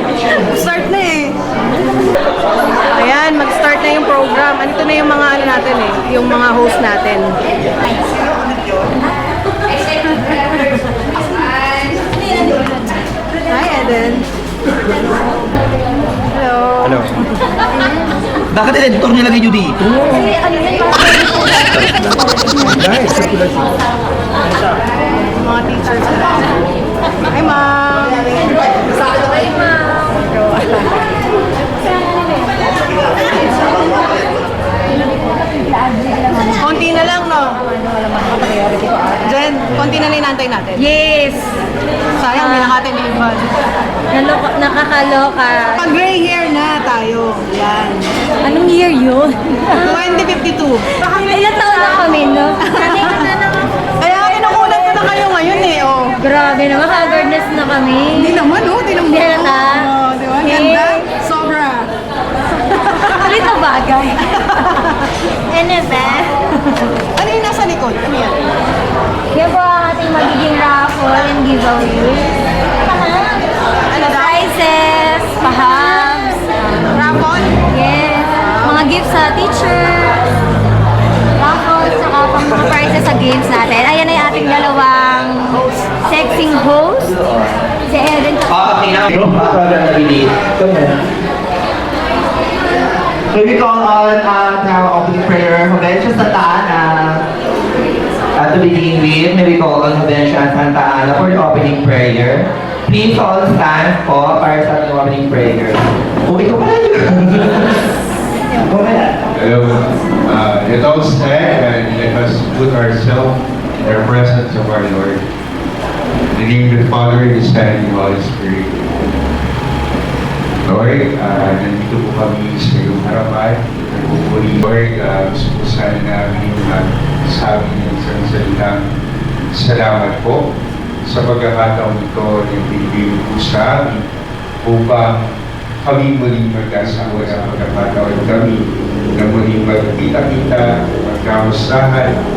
Start na eh. Ayan, mag-start na yung program. Andito na yung mga ano natin eh, yung mga host natin. Hi, Eden. Hello. Ano? Bakit editor nilagay nyo dito? Dahil, circulation. Mga teachers. Hi, ma'am. Konti na lang, no? Jen, konti na lang inantay natin. Yes! Sayang, hindi natin iban. Naloko, nakakaloka. Pag gray hair na tayo. Yan. Anong year yun? 2052. Ilan taon na kami, no? Kaya kinukunan ko na kayo ngayon eh, oh. Grabe naman, haggardness na kami. Hindi naman, oh. Tinan mo. Hindi. Oh, di ba? Ganda. Sobra. Na bagay. Ano ba? Ano yung nasa likod? Ano yan? Yan po ang ating magiging raffle and giveaway. Ano Prizes, pahams, Rapon? yes, mga gifts sa teachers, raffles, saka pang mga prizes sa games natin. Ayan ay ating dalawang sexing host. Si Ah. Program na release. So we call on uh, our opening prayer, Juventus Santa Ana. At to begin with, may we call on Juvencia Santa Ana for the opening prayer. Please all stand po para sa ating opening prayer. Oh. Uh, let us stand and let us put ourselves in the presence of our Lord. In the Father, the Son, and the Holy Spirit. Lord, uh, nandito po kami sa iyong harapan. Nagpupuri, Lord, uh, gusto po sana namin magsabi ng isang salitang salamat po sa pagkakataon ito na binibigay mo po sa amin upang kami muling magkasama sa pagkakataon kami na muling magkita-kita, magkamustahan